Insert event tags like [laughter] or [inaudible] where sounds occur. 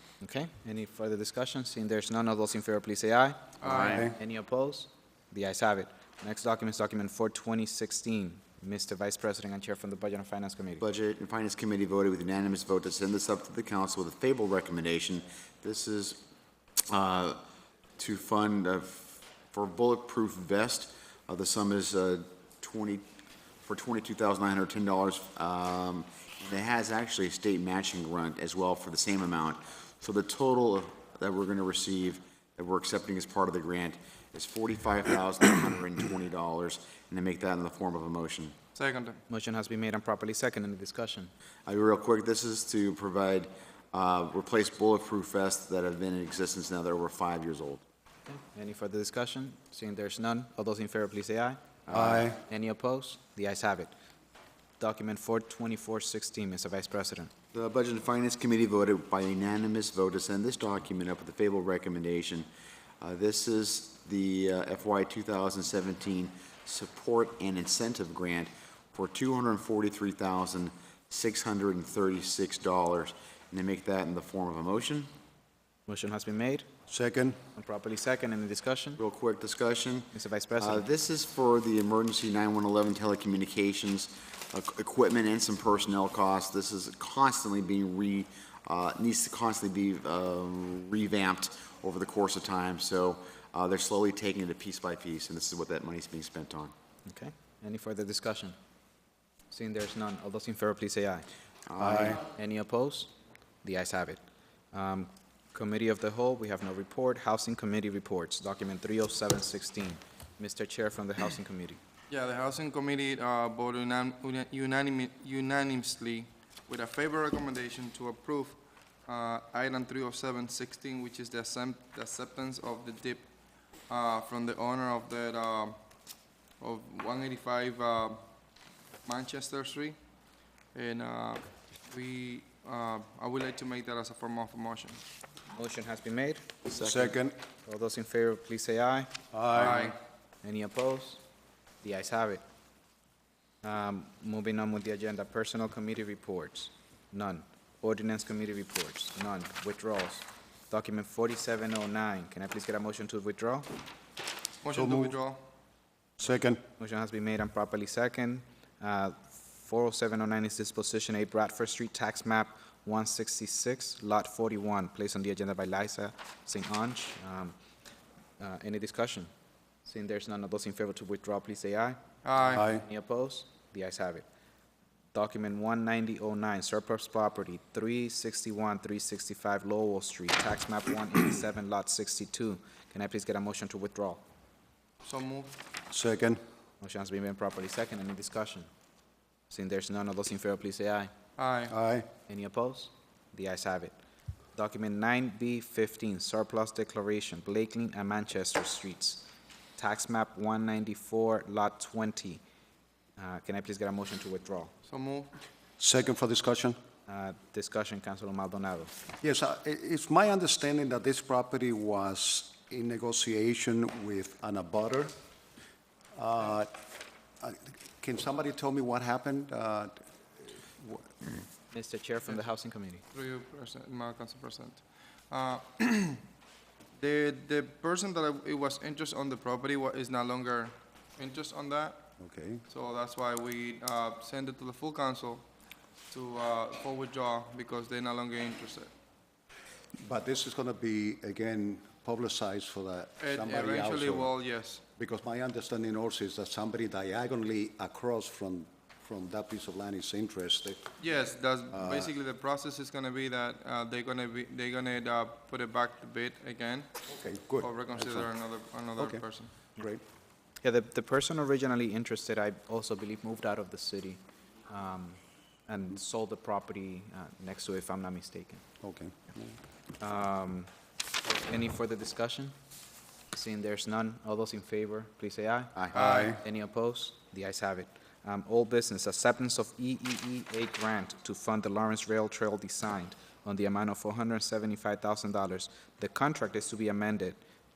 Okay, any further discussion? Seeing there's none, all those in favor, please say aye. Aye. Any opposed? The ayes have it. Next document is document 42016. Mr. Vice President and Chair from the Budget and Finance Committee. Budget and Finance Committee voted with unanimous vote to send this up to the council with a favorable recommendation. This is uh, to fund uh, for bulletproof vest. Uh, The sum is uh, 20, for $22,910. Um, and It has actually a state matching grant as well for the same amount. So the total that we're going to receive, that we're accepting as part of the grant, is $45,120. And to make that in the form of a motion. Second. Motion has been made and properly seconded. Any discussion? Uh, Real quick, this is to provide, uh, replace bulletproof vests that have been in existence now that are over five years old. Any further discussion? Seeing there's none, all those in favor, please say aye. Aye. Any opposed? The ayes have it. Document 42416, Mr. Vice President. The Budget and Finance Committee voted by unanimous vote to send this document up with a favorable recommendation. Uh, This is the uh, FY 2017 Support and Incentive Grant for $243,636. And to make that in the form of a motion. Motion has been made Second. and properly seconded. Any discussion? Real quick discussion. Mr. Vice Uh, President. This is for the emergency 911 telecommunications uh, equipment and some personnel costs. This is constantly being re, uh, needs to constantly be um, revamped over the course of time. So uh, they're slowly taking it piece by piece, and this is what that money's being spent on. Okay, any further discussion? Seeing there's none, all those in favor, please say aye. Aye. Any opposed? The ayes have it. Um, Committee of the Whole, we have no report. Housing Committee reports, document 30716. Mr. Chair from the Housing Committee. Yeah, the Housing Committee uh, voted unan- unan- unanimi- unanimously with a favorable recommendation to approve uh, item 30716, which is the accept- the acceptance of the DIP uh, from the owner of that, um, of 185 uh, Manchester Street. And uh, we, uh, I would like to make that as a form of a motion. Motion has been made. Second. All those in favor, please say aye. Aye. Any opposed? The ayes have it. Um, Moving on with the agenda, Personnel Committee reports, none. Ordinance Committee reports, none. Withdrawals, document 4709. Can I please get a motion to withdraw? Motion to moved. withdraw. Second. Motion has been made and properly second. Uh, 40709 is disposition A Bradford Street, tax map 166, lot 41, placed on the agenda by Liza St. Ange. Um, uh, Any discussion? Seeing there's none, of those in favor to withdraw, please say aye. Aye. Any opposed? The ayes have it. Document 19009, surplus property, 361, 365 Lowell Street, tax map 187, lot 62. Can I please get a motion to withdraw? So moved. Second. Motion has been made properly second. Any discussion? Seeing there's none, all those in favor, please say aye. Aye. Aye. Any opposed? The ayes have it. Document 9B15, surplus declaration, Blakeling and Manchester Streets, tax map 194, lot 20. Uh, Can I please get a motion to withdraw? So moved. Second for discussion. Uh, Discussion, Councilor Maldonado. Yes, uh, i- it's my understanding that this property was in negotiation with an abutter. Uh, I- Can somebody tell me what happened? Uh, Mr. Chair from the Housing Committee. Through you, President, Madam Council President. Uh, [clears throat] The, the person that I- it was interest on the property wa- is no longer interest on that, Okay, so that's why we uh, send it to the full council to, uh, for withdrawal, because they're no longer interested. but this is going to be, again, publicized for that It somebody else. Eventually, or- well, yes, Because my understanding also is that somebody diagonally across from, from that piece of land is interested. yes, that's, Uh. basically, the process is gonna be that uh, they're gonna be, they're gonna uh, put it back to bid again, Okay, good. or reconsider another, another Okay. person. Great. Yeah, the, the person originally interested, I also believe, moved out of the city um, and sold the property uh, next to it, if I'm not mistaken. Okay. Any further discussion? Seeing there's none, all those in favor, please say aye. Aye. Aye. Any opposed? The ayes have it. Um, Old business, acceptance of E EEEA grant to fund the Lawrence Rail Trail design on the amount of $475,000. The contract is to be amended